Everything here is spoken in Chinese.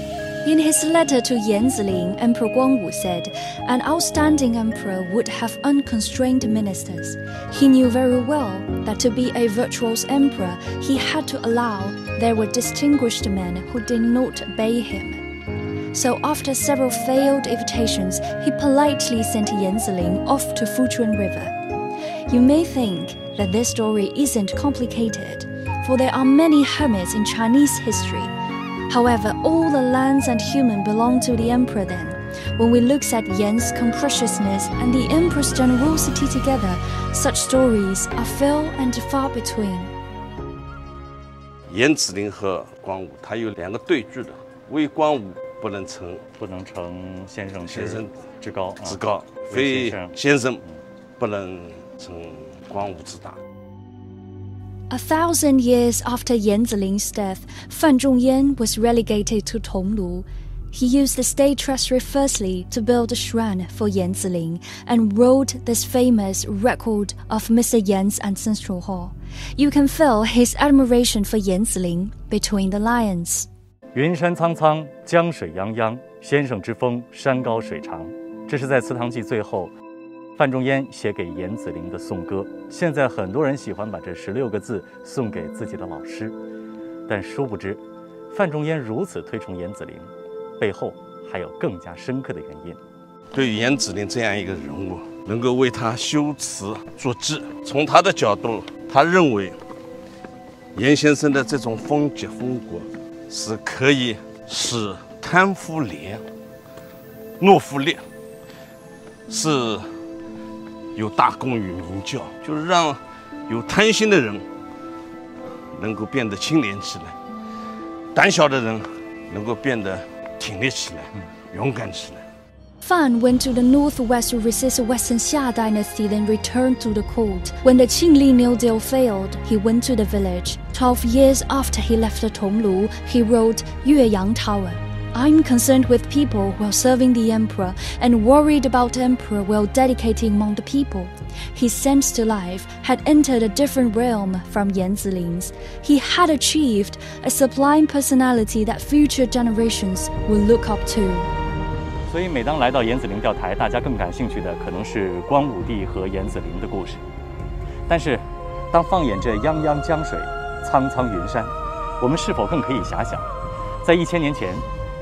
In his letter to Yan Ziling, Emperor Guangwu said, An outstanding emperor would have unconstrained ministers. He knew very well that to be a virtuous emperor, he had to allow there were distinguished men who did not obey him so after several failed invitations, he politely sent Yan Ziling off to Fuchuan River. You may think that this story isn't complicated, for there are many hermits in Chinese history. However, all the lands and human belong to the emperor then. When we look at Yan's capriciousness and the emperor's generosity together, such stories are few and far between. 颜子陵和光武，他有两个对峙的。为光武 a thousand years after Yan Ziling's death, Fan Zhongyan was relegated to Tonglu. He used the state treasury firstly to build a shrine for Yan Ziling and wrote this famous record of Mr. Yan's ancestral hall. You can feel his admiration for Yan Ziling between the lines. 云山苍苍，江水泱泱，先生之风，山高水长。这是在《祠堂记》最后范仲淹写给严子陵的颂歌，现在很多人喜欢把这十六个字送给自己的老师，但殊不知，范仲淹如此推崇严子陵，背后还有更加深刻的原因。对于严子陵这样一个人物，能够为他修辞作志，从他的角度，他认为严先生的这种风节风骨是可以使贪腐廉、懦夫劣，是。有大功于明教，就是让有贪心的人能够变得清廉起来，胆小的人能够变得挺立起来，勇敢起来。Fan went to the northwest to resist the Western Xia dynasty, then returned to the court. When the Qingli New Deal failed, he went to the village. Twelve years after he left the Tonglu, he wrote Yueyang Tower. I'm concerned with people while serving the emperor and worried about the emperor while dedicating among the people. His sense to life had entered a different realm from Yan Ziling's. He had achieved a sublime personality that future generations will look up to. 所以，每当来到严子陵钓台，大家更感兴趣的可能是光武帝和严子陵的故事。但是，当放眼这泱泱江水、苍苍云山，我们是否更可以遐想，在一千年前？